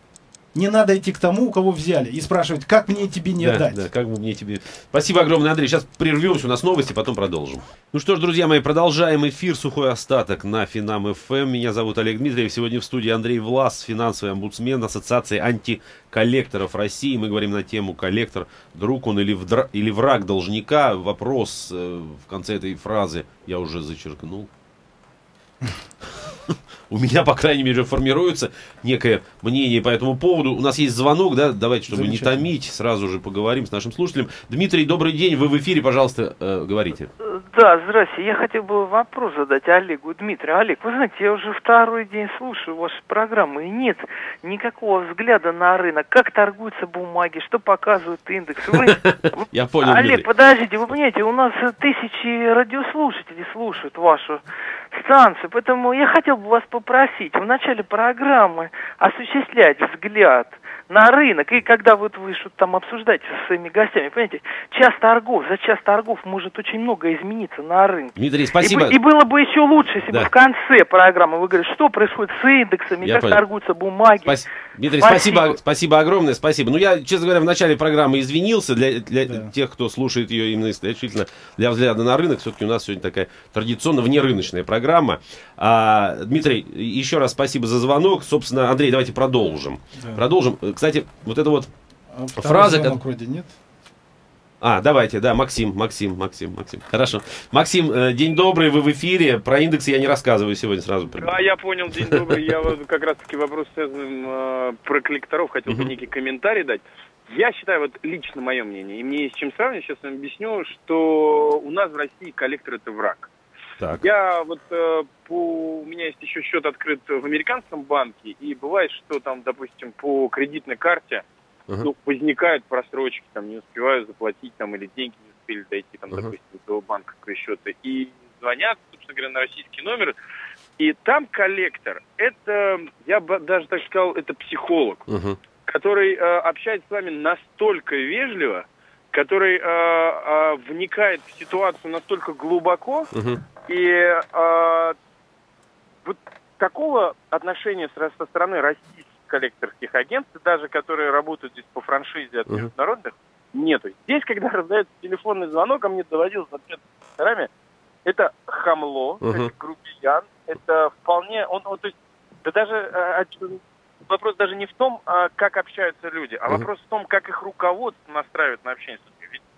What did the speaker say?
не надо идти к тому, у кого взяли, и спрашивать, как мне тебе не да, отдать. Да, как мне тебе... Спасибо огромное, Андрей. Сейчас прервемся, у нас новости, потом продолжим. Ну что ж, друзья мои, продолжаем эфир «Сухой остаток» на Финам ФМ. Меня зовут Олег Дмитриев. Сегодня в студии Андрей Влас, финансовый омбудсмен Ассоциации антиколлекторов России. Мы говорим на тему коллектор, друг он или, вдра... или враг должника. Вопрос э, в конце этой фразы я уже зачеркнул у меня, по крайней мере, формируется некое мнение по этому поводу. У нас есть звонок, да, давайте, чтобы не томить, сразу же поговорим с нашим слушателем. Дмитрий, добрый день, вы в эфире, пожалуйста, э, говорите. Да, здрасте, я хотел бы вопрос задать Олегу. Дмитрий, Олег, вы знаете, я уже второй день слушаю ваши программы, и нет никакого взгляда на рынок, как торгуются бумаги, что показывают индекс. Я понял, Олег, подождите, вы понимаете, у нас тысячи радиослушателей слушают вашу станцию, поэтому я хотел бы вас попросить в начале программы осуществлять взгляд на рынок. И когда вот вы что-то там обсуждаете со своими гостями, понимаете, час торгов, за час торгов может очень много измениться на рынке. Дмитрий, спасибо. И, и было бы еще лучше, если да. бы в конце программы вы говорите, что происходит с индексами, я как понял. торгуются бумаги. Спас... Дмитрий, спасибо. спасибо, спасибо огромное, спасибо. Ну, я, честно говоря, в начале программы извинился для, для да. тех, кто слушает ее именно исключительно для взгляда на рынок. Все-таки у нас сегодня такая традиционно внерыночная программа. А, Дмитрий, еще раз спасибо за звонок. Собственно, Андрей, давайте продолжим. Да. Продолжим. Кстати, вот это вот а фраза... Звонок вроде нет. А, давайте, да, Максим, Максим, Максим, Максим. Хорошо. Максим, э, день добрый, вы в эфире. Про индексы я не рассказываю сегодня сразу. А, я понял, день добрый. Я вот как раз-таки вопрос связан э, про коллекторов, хотел бы некий комментарий дать. Я считаю, вот лично мое мнение, и мне есть чем сравнивать, сейчас вам объясню, что у нас в России коллектор это враг. Так. Я вот э, по, у меня есть еще счет открыт в американском банке, и бывает, что там, допустим, по кредитной карте uh-huh. ну, возникают просрочки, там не успеваю заплатить, там или деньги не успели дойти, там, uh-huh. допустим, до банковского счета, и звонят, собственно говоря, на российский номер, и там коллектор, это, я бы даже так сказал, это психолог, uh-huh. который э, общается с вами настолько вежливо, который э, э, вникает в ситуацию настолько глубоко, uh-huh. И э, вот такого отношения со стороны российских коллекторских агентств, даже которые работают здесь по франшизе от международных, нету. Здесь, когда раздается телефонный звонок, а мне доводилось общаться с докторами, это хамло, uh-huh. это грубиян, это вполне, он, он то есть, да даже а, вопрос даже не в том, а, как общаются люди, а uh-huh. вопрос в том, как их руководство настраивает на общение с людьми.